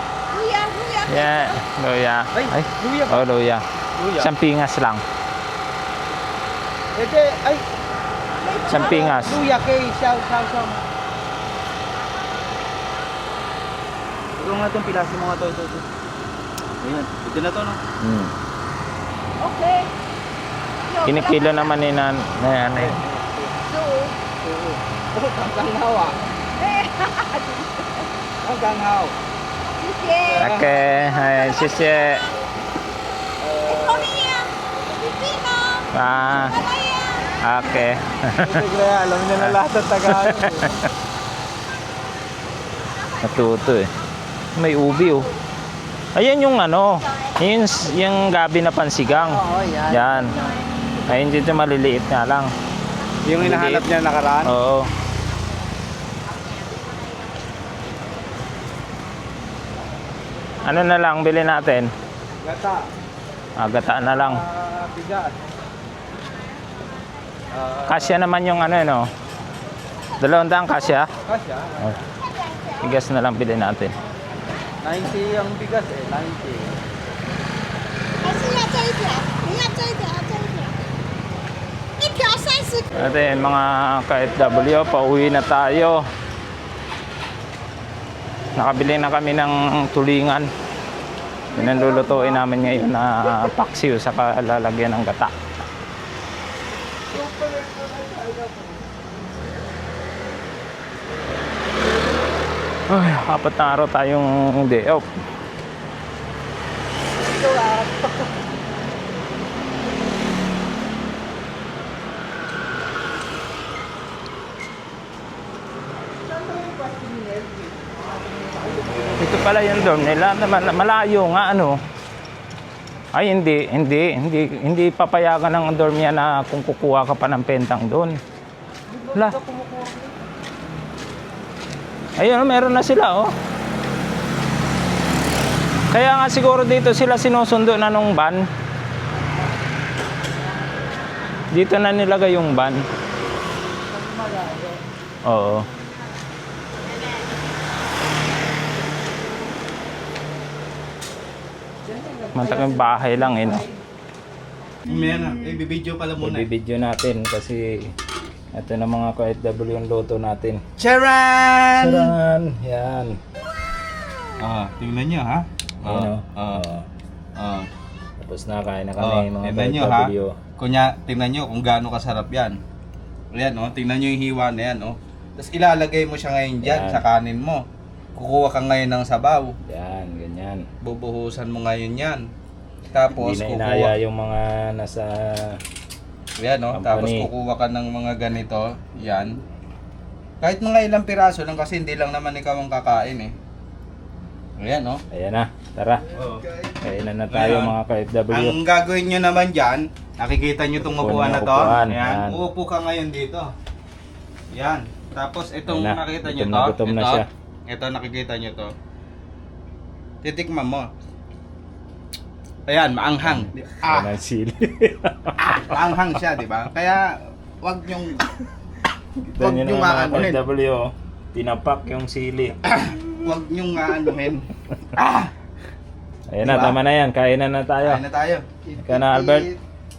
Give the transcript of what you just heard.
Luya, luya. Yeah, luya. Ay, luya? Oh, luya. Luya. Sampingas lang. Eh, Ete, ay. Sampingas. Luya kay siyaw, siyaw, siyaw. Ito nga itong pilasi mo nga ito, ito, ito. Ayan, ito na ito, no? Mm. Okay. Kinikilo naman ni nan nanay. Ganghaw ah. Ang ganghaw. Okay, hai, sisye. Ah, okay. Sige, alam niya na lahat ng Tagalog. Natuto eh. May ubi oh. Ayan yung ano, yung, yung gabi na pansigang. Oo, yan. Yan. Ayun dito maliliit nga lang. Yung hinahanap niya nakaraan? Oo. Ano na lang bilhin natin? Gata. Ah, gata na lang. Uh, bigat. Uh, kasya naman yung ano eh, no. Dalawang daang kasya. Kasya. Oh. Bigas na lang bilhin natin. 90 ang bigas eh, 90. Kasi nasa ito. Nasa ito. Atin mga ka-FW, pauwi na tayo. Nakabili na kami ng tulingan. Yun namin ngayon na paksiw sa lalagyan ng gata. Ay, apat na araw tayong day off. Pala yung dorm nila. Mal- Malayo nga ano. Ay hindi, hindi, hindi, hindi papayagan ng dorm na kung kukuha ka pa ng pentang doon. Wala. Ayun, meron na sila oh. Kaya nga siguro dito sila sinusundo na nung van. Dito na nilagay yung van. Oo. Mantakang bahay lang eh. No? Eh, bibidyo pala muna. Ibibidyo natin kasi ito na mga ka-FW yung loto natin. Charan! Taran! Yan. Ah, tingnan nyo ha. Ayan o. Ah, ah. Tapos na, kain na Oh, kami mga tingnan nyo ha. Kunya, tingnan nyo kung gaano kasarap yan. Ayan oh, tingnan nyo yung hiwa na yan oh. Tapos ilalagay mo siya ngayon dyan Yan. sa kanin mo. Kukuha ka ngayon ng sabaw. Yan, ganyan. Bubuhusan mo ngayon yan. Tapos Hindi na kukuha. inaya yung mga nasa... Ayan oh, tapos company. kukuha ka ng mga ganito. Yan. Kahit mga ilang piraso lang kasi hindi lang naman ikaw ang kakain eh. Ayan oh. Ayan na, tara. Oh. Kainan na tayo Ngayon, mga ka-FW. Ang gagawin nyo naman dyan, nakikita nyo itong Upuan upuan na na to. upuan, Ayan. yan. Uupo ka ngayon dito. Yan. Tapos itong Ayan na, nakikita nyo gutom to. na gutom na ito, siya. Ito nakikita nyo to. Titikman mo. Ayan, maanghang. Ah, ang sili. ah, maanghang siya, di ba? Kaya, wag nyong, Kita wag nyo nyong naman mga aanuhin. oh. Tinapak yung sili. Wag nyong aanuhin. Ah! Ayan na, Diba? tama na yan. Kainan na tayo. Kain na tayo. Ikaw na, Albert.